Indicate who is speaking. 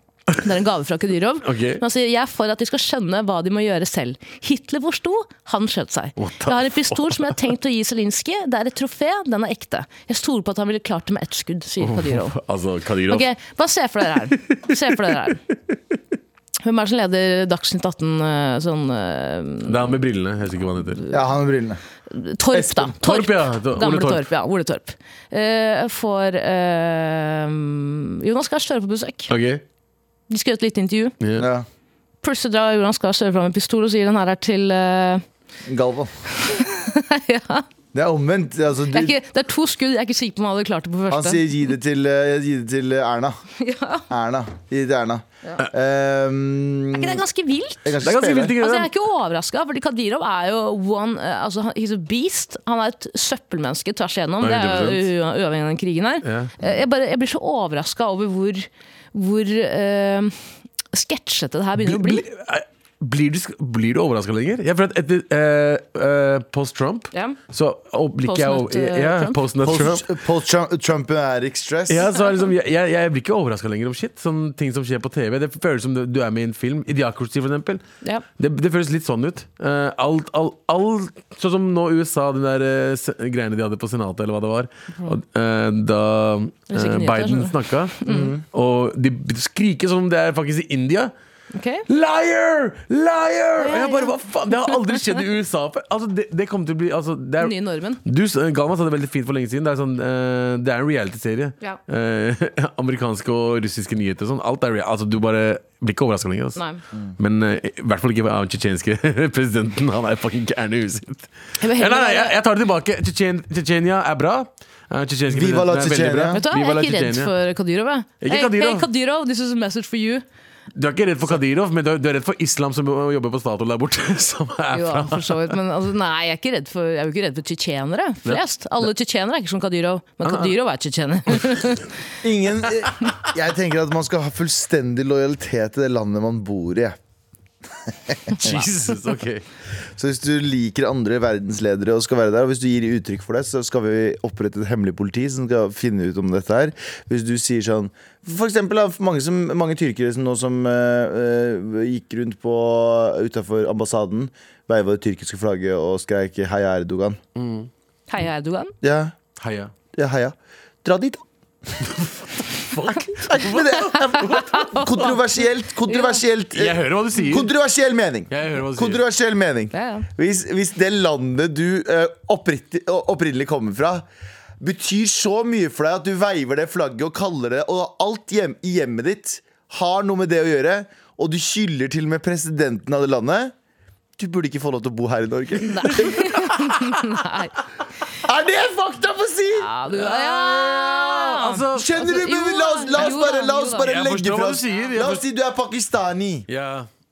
Speaker 1: Det er en gave fra Kadyrov.
Speaker 2: Ok.
Speaker 1: Men han sier Altså, jeg er for at de skal skjønne hva de må gjøre selv. Hitler forsto, han skjøt seg. Jeg har en pistol som jeg har tenkt å gi Zelinskyj. Det er et trofé, den er ekte. Jeg stoler på at han ville klart det med ett skudd, sier Kadyrov.
Speaker 2: Altså, Kadyrov.
Speaker 1: Ok, Bare se for dere her. Se for dere her. Hvem er det som leder Dagsnytt 18 eh, sånn eh,
Speaker 2: Det er han med brillene. Jeg husker ikke hva han heter.
Speaker 3: ja, han med brillene.
Speaker 1: Torp, da.
Speaker 2: Espen.
Speaker 1: Torp.
Speaker 2: Torp, ja. Da- Ole
Speaker 1: Gamle Torp.
Speaker 2: Torp.
Speaker 1: ja. Ole Torp. Eh, får eh, Jonas Gahr Støre på besøk.
Speaker 2: Ok,
Speaker 1: De skal gjøre et lite intervju.
Speaker 2: yeah.
Speaker 3: Ja.
Speaker 1: Plutselig drar Jonas Gahr Støre fram en pistol og sier den her er til eh,
Speaker 3: Galvan. Det er omvendt. Altså, du,
Speaker 1: det, er ikke, det er to skudd, jeg er ikke sikker på om han hadde klart det på
Speaker 3: han
Speaker 1: første.
Speaker 3: sier 'gi det til, eh, gi det til Erna'.
Speaker 1: Ja.
Speaker 3: Erna. Gi det til Erna. Ehm,
Speaker 1: Det er ganske vilt.
Speaker 3: jeg kan ikke
Speaker 2: Det er ganske
Speaker 3: spille.
Speaker 2: vilt.
Speaker 1: Altså, jeg
Speaker 2: ikke
Speaker 1: er
Speaker 2: det?
Speaker 1: ikke overraska, fordi Kadyrov er jo one eh, altså, han- He's a beast. Han er et søppelmenneske tvers igjennom. Det er jo u- uavhengig av den krigen her.
Speaker 2: Ja.
Speaker 1: Eh, Jeg, bare, jeg blir så overraska over hvor, hvor eh, sketsjete det her begynner å bli.
Speaker 2: Bli- eh, Blir du, sk- blir du overraska lenger? Jeg føler at etter eh, eh, post Trump
Speaker 1: Ja.
Speaker 2: Så oh, blir ikke jeg
Speaker 1: Post-nut, eh,
Speaker 2: over- ja,
Speaker 1: Trump.
Speaker 2: post-nut Trump.
Speaker 3: Post, post Trump, Trump er ikke stress.
Speaker 2: Ja, så er det liksom, jeg, jeg, jeg blir ikke overraska lenger om shit. Sånn ting som skjer på TV. Det føles som du, du er med i en film. Idiocracy, for eksempel.
Speaker 1: Ja.
Speaker 2: Det, det føles litt sånn ut. Eh, alt, alt, alt, sånn som nå USA, de der eh, se- greiene de hadde på Senatet, eller hva det var. Og, eh, da
Speaker 1: Mhm. er
Speaker 2: eh,
Speaker 1: sikkert
Speaker 2: Biden
Speaker 1: nyheter,
Speaker 2: Mm.
Speaker 1: skjønner Mhm.
Speaker 2: snakka, og de begynte å skrike som om det er faktisk i India.
Speaker 1: Ok?
Speaker 2: Liar! Liar! Og jeg bare, hva faen? Det har aldri skjedd i USA før. Altså, det, det kommer til å bli altså, det er,
Speaker 1: Den nye normen.
Speaker 2: Du, s- Galvan sa det veldig fint for lenge siden. Det er, sånn, eh, det er en reality-serie.
Speaker 1: Ja.
Speaker 2: Eh, amerikanske og russiske nyheter og sånn. Alt er real. Altså, du bare blir ikke overraska lenger. Altså.
Speaker 1: Nei.
Speaker 2: Men eh, i hvert fall ikke av den tsjetsjenske presidenten. Han er fucking gæren i huset sitt.
Speaker 1: Jeg vil
Speaker 2: Ja, nei,
Speaker 1: heller
Speaker 2: nei, jeg,
Speaker 1: være-
Speaker 2: jeg tar det tilbake. Tsjetsjen- Tsjetsjenia er bra. Eh, tsjetsjenske
Speaker 3: Viva la
Speaker 2: presidenten er veldig bra.
Speaker 3: Tsjetsjenia.
Speaker 1: Vet du hva, Jeg
Speaker 2: Viva
Speaker 1: er
Speaker 2: la
Speaker 1: ikke redd
Speaker 2: Tsjetsjenia.
Speaker 1: for Kadyrov. Jeg.
Speaker 2: Ikke
Speaker 1: Hey,
Speaker 2: Kadyrov.
Speaker 1: hey, Kadyrov, this is a message for you.
Speaker 2: Du er ikke redd for Kadyrov, men du er, du er redd for islam som jobber på Statoil der borte. Som er
Speaker 1: Jo,
Speaker 2: fra.
Speaker 1: for så vidt. Men altså, nei, jeg er ikke redd for, jeg er jo ikke redd for tsjetsjenere flest. Alle tsjetsjenere er ikke som Kadyrov,
Speaker 3: Ah.
Speaker 1: men Kadyrov er tsjetsjener.
Speaker 3: Ingen Jeg tenker at man skal ha fullstendig lojalitet til det landet man bor i.
Speaker 2: Jesus, ok
Speaker 3: Så hvis du liker andre verdensledere og skal være der, og hvis du gir uttrykk for det, så skal vi opprette et hemmelig politi som skal finne ut om dette her. Hvis du sier sånn For eksempel da, mange, som, mange tyrkere som nå som eh, eh, gikk rundt på utafor ambassaden, veiva det tyrkiske flagget og skreik 'Heia Erdogan'.
Speaker 1: Heia Erdogan.
Speaker 3: Ja,
Speaker 2: Heia.
Speaker 3: ja heia. Dra dit, da. Fuck. Men det er kontroversielt. Kontroversielt.
Speaker 2: Jeg hører hva du sier.
Speaker 3: Kontroversiell mening.
Speaker 2: Jeg hører hva du sier.
Speaker 3: Kontroversiell mening.
Speaker 1: Ja, ja.
Speaker 3: Hvis, hvis det landet du eh, oppritti- å- opprinnelig kommer fra, betyr så mye for deg at du veiver det flagget og kaller det Og alt hjem, i hjemmet ditt har noe med det å gjøre, og du hyller til og med presidenten av det landet Du burde ikke få lov til å bo her i Norge.
Speaker 1: Nei.
Speaker 3: Er det fakta på si?!
Speaker 1: Ja, du, ja.
Speaker 2: Altså,
Speaker 3: Skjønner du?
Speaker 1: Altså,
Speaker 3: Men
Speaker 1: jo
Speaker 3: la oss, la
Speaker 1: da,
Speaker 3: oss
Speaker 1: jo
Speaker 3: bare,
Speaker 1: da,
Speaker 3: la
Speaker 1: jo
Speaker 3: oss
Speaker 1: da.
Speaker 3: bare
Speaker 2: Jeg
Speaker 3: legge
Speaker 2: forstår
Speaker 3: fra
Speaker 2: hva du
Speaker 3: oss
Speaker 2: sier, jeg
Speaker 3: La oss si du er pakistani.
Speaker 2: ja.